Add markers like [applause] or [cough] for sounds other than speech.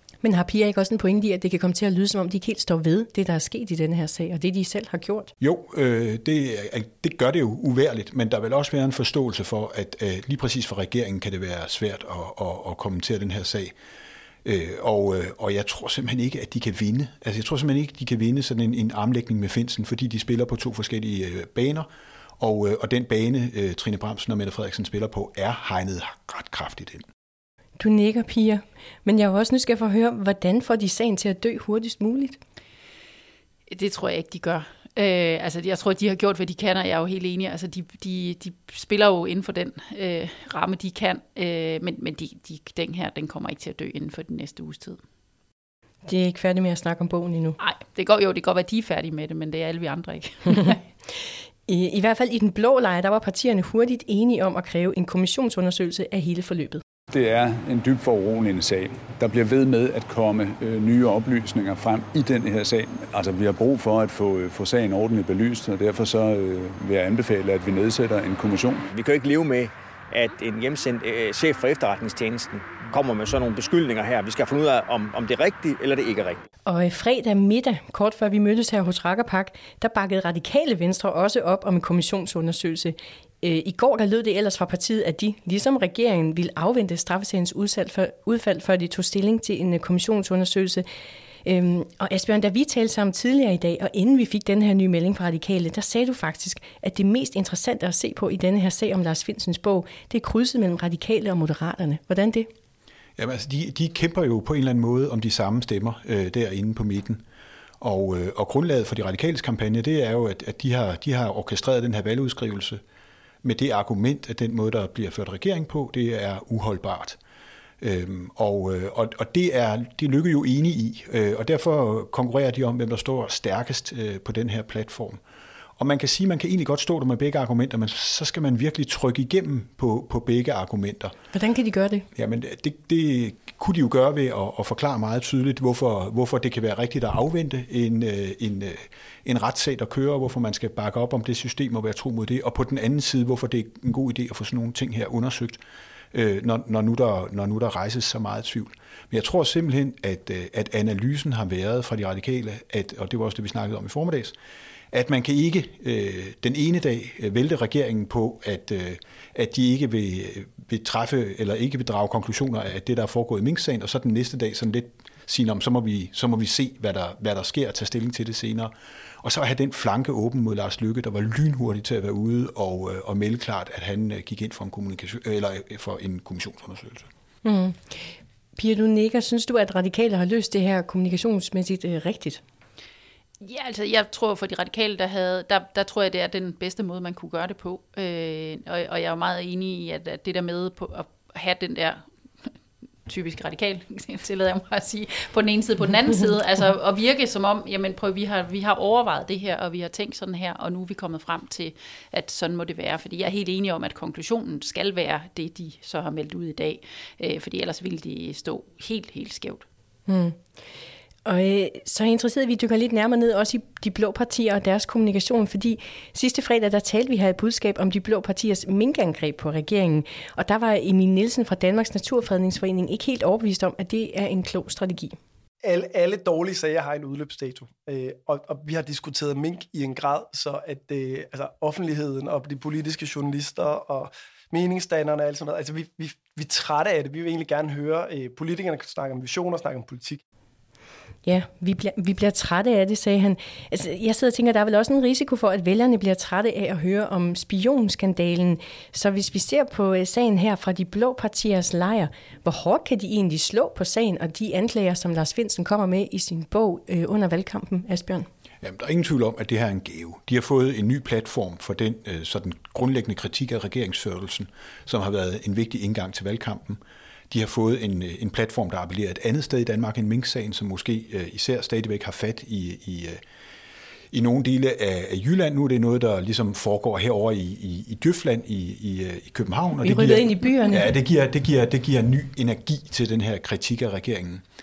Men har Pia ikke også en pointe i, at det kan komme til at lyde, som om de ikke helt står ved det, der er sket i denne her sag, og det, de selv har gjort? Jo, øh, det, øh, det gør det jo uværligt, men der vil også være en forståelse for, at øh, lige præcis for regeringen kan det være svært at, at, at kommentere den her sag. Øh, og, øh, og jeg tror simpelthen ikke, at de kan vinde. Altså, jeg tror simpelthen ikke, at de kan vinde sådan en, en armlægning med Finsen, fordi de spiller på to forskellige øh, baner. Og, øh, og den bane, øh, Trine Bremsen og Mette Frederiksen spiller på, er hegnet ret kraftigt ind. Du nikker, piger. Men jeg er også nysgerrig for at høre, hvordan får de sagen til at dø hurtigst muligt? Det tror jeg ikke, de gør. Øh, altså, jeg tror, de har gjort, hvad de kan, og jeg er jo helt enig. Altså, de, de, de spiller jo inden for den øh, ramme, de kan, øh, men, men de, de, den her, den kommer ikke til at dø inden for den næste uges tid. Det er ikke færdige med at snakke om bogen endnu? Nej, det går jo, det går godt at de er færdige med det, men det er alle vi andre ikke. [laughs] [laughs] I, I hvert fald i den blå lejr, der var partierne hurtigt enige om at kræve en kommissionsundersøgelse af hele forløbet. Det er en dybt foruroligende sag. Der bliver ved med at komme øh, nye oplysninger frem i den her sag. Altså, vi har brug for at få, øh, få sagen ordentligt belyst, og derfor så øh, vil jeg anbefale, at vi nedsætter en kommission. Vi kan jo ikke leve med, at en hjemsendt øh, chef for efterretningstjenesten kommer med sådan nogle beskyldninger her. Vi skal finde ud af, om, om det er rigtigt eller det ikke er rigtigt. Og fredag middag, kort før vi mødtes her hos Rakkerpak, der bakkede radikale venstre også op om en kommissionsundersøgelse. Øh, I går der lød det ellers fra partiet, at de, ligesom regeringen, ville afvente straffesagens udfald, før de tog stilling til en øh, kommissionsundersøgelse. Øhm, og Asbjørn, da vi talte sammen tidligere i dag, og inden vi fik den her nye melding fra Radikale, der sagde du faktisk, at det mest interessante at se på i denne her sag om Lars Finsens bog, det er krydset mellem Radikale og Moderaterne. Hvordan det? Jamen altså, de, de kæmper jo på en eller anden måde om de samme stemmer øh, derinde på midten. Og, øh, og grundlaget for de radikales kampagne, det er jo, at, at de, har, de har orkestreret den her valgudskrivelse med det argument, at den måde, der bliver ført regering på, det er uholdbart. Øhm, og, øh, og, og det er de lykke jo enige i, øh, og derfor konkurrerer de om, hvem der står stærkest øh, på den her platform. Og man kan sige, at man kan egentlig godt stå der med begge argumenter, men så skal man virkelig trykke igennem på, på begge argumenter. Hvordan kan de gøre det? Jamen, det, det kunne de jo gøre ved at, at forklare meget tydeligt, hvorfor, hvorfor det kan være rigtigt at afvente en, øh, en, øh, en retssag, der kører, hvorfor man skal bakke op om det system og være tro mod det, og på den anden side, hvorfor det er en god idé at få sådan nogle ting her undersøgt, øh, når, når, nu der, når nu der rejses så meget tvivl. Men jeg tror simpelthen, at, at analysen har været fra de radikale, at, og det var også det, vi snakkede om i formiddags, at man kan ikke øh, den ene dag øh, vælte regeringen på, at, øh, at de ikke vil, øh, vil træffe eller ikke vil drage konklusioner af det, der er foregået i Mink-sagen, og så den næste dag sådan lidt sige, om så må vi, så må vi se, hvad der, hvad der sker, og tage stilling til det senere. Og så have den flanke åben mod Lars Lykke, der var lynhurtig til at være ude og, øh, og melde klart, at han øh, gik ind for en, kommunikation, øh, eller for en kommissionsundersøgelse. Mm. Pia, du nikker. Synes du, at radikale har løst det her kommunikationsmæssigt øh, rigtigt? Ja, altså jeg tror for de radikale, der havde, der, der tror jeg, det er den bedste måde, man kunne gøre det på. Øh, og, og jeg er meget enig i, at, at det der med på at have den der [laughs] typisk radikal, [laughs] tillader jeg mig at sige, på den ene side, på den anden side, [laughs] altså at virke som om, jamen prøv, vi har, vi har overvejet det her, og vi har tænkt sådan her, og nu er vi kommet frem til, at sådan må det være, fordi jeg er helt enig om, at konklusionen skal være det, de så har meldt ud i dag, øh, fordi ellers ville de stå helt, helt skævt. Hmm. Og øh, så er jeg interesseret, at vi dykker lidt nærmere ned også i de blå partier og deres kommunikation, fordi sidste fredag, der talte vi her et budskab om de blå partiers minkangreb på regeringen, og der var Emil Nielsen fra Danmarks Naturfredningsforening ikke helt overbevist om, at det er en klog strategi. Alle, alle dårlige sager har en udløbsdato, øh, og, og vi har diskuteret mink i en grad, så at øh, altså offentligheden og de politiske journalister og meningsdannerne og alt sådan noget, altså vi, vi, vi er trætte af det. Vi vil egentlig gerne høre øh, politikerne snakke om visioner, snakke om politik. Ja, vi bliver, vi bliver trætte af det, sagde han. Altså, jeg sidder og tænker, der er vel også en risiko for, at vælgerne bliver trætte af at høre om spionskandalen. Så hvis vi ser på øh, sagen her fra de blå partiers lejr, hvor hårdt kan de egentlig slå på sagen og de anklager, som Lars Finsen kommer med i sin bog øh, under valgkampen, Asbjørn? Jamen, der er ingen tvivl om, at det her er en gave. De har fået en ny platform for den øh, sådan grundlæggende kritik af regeringsførelsen, som har været en vigtig indgang til valgkampen. De har fået en, øh, en platform, der appellerer et andet sted i Danmark end Mink-sagen, som måske øh, især stadigvæk har fat i, i, øh, i nogle dele af, af Jylland. Nu er det noget, der ligesom foregår herover i, i, i Djøfland i, i, i København. Og Vi det giver, ind i byerne. Ja, det giver, det, giver, det giver ny energi til den her kritik af regeringen.